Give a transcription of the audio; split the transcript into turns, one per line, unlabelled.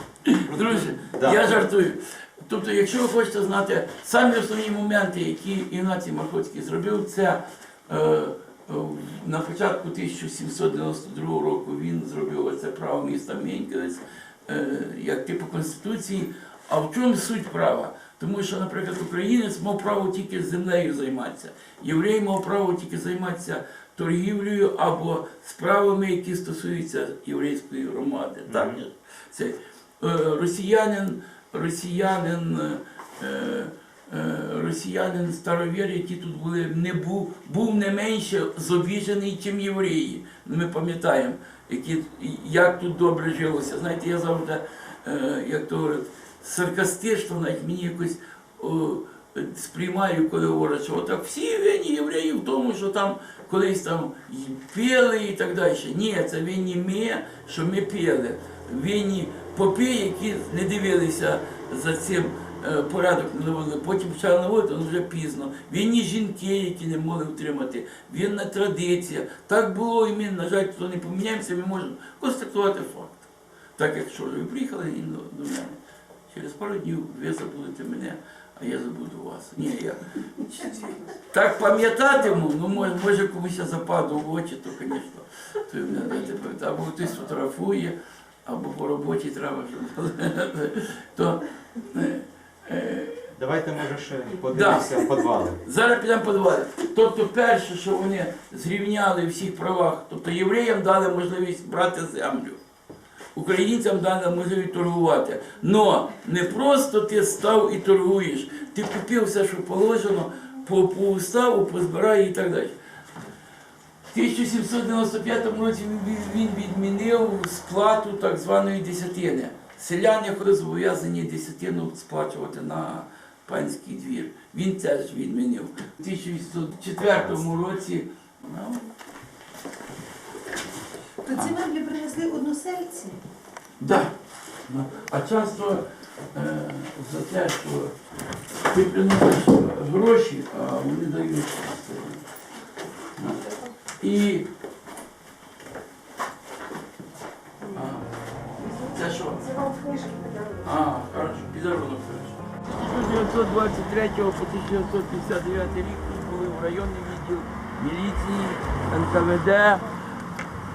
Друзі,
Да.
я жартую. Тобто, якщо ви хочете знати самі основні моменти, які Ігнатій Мархоцький зробив, це е, е, на початку 1792 року він зробив оце право міста Менькелець, е, як типу Конституції. А в чому суть права? Тому що, наприклад, українець мав право тільки землею займатися, єврей мав право тільки займатися торгівлею або справами, які стосуються єврейської громади. Так?
Мгм.
Це, е, росіянин, росіянин, е, е, росіянин старовір, які тут були, не був, був не менше зобіжений, ніж євреї. Ну, Ми пам'ятаємо, як тут добре жилося. Знаєте, я завжди, е, як то говорять, саркастично навіть мені якось сприймаю, коли говорять, що отак всі винні євреї в тому, що там колись там пели і так далі. Ні, це винні ми, що ми пели. Винні попи, які не дивилися за цим е, порядок не наводили. Потім почали наводити, але вже пізно. Винні жінки, які не могли втримати. Винна традиція. Так було, і ми, на жаль, то не поміняємося, ми можемо констатувати факт. Так як що ви приїхали і до, до мене. Через пару днів ви забудете мене, а я забуду вас. Ні, я так пам'ятатиму, ну може, комусь я западу в очі, то, звісно, то мене дайте пам'ятати. Або хтось фотографує, або по роботі треба, щоб то. е, е,
Давайте, може, ще подивимося в підвали.
Зараз підемо по два. Тобто, перше, що вони зрівняли в всіх правах, тобто євреям дали можливість брати землю. Українцям дали можливість торгувати. Но не просто ти став і торгуєш, ти купив все, що положено, по, по уставу, позбирай і так далі. В 1795 році він- відмінив сплату так званої десятини. Селяни зобов'язані десятину сплачувати на панський двір. Він теж відмінив. У 1804 році ну,
То ці меблі принесли односельці.
Да. Ну, А часто е, за те, що ти приносиш гроші, а вони дають. І а, це що?
Це вам книжки
А, хорошо, підарунок хорошо. З 1923 по 1959 рік тут були в районний відділ міліції, НКВД.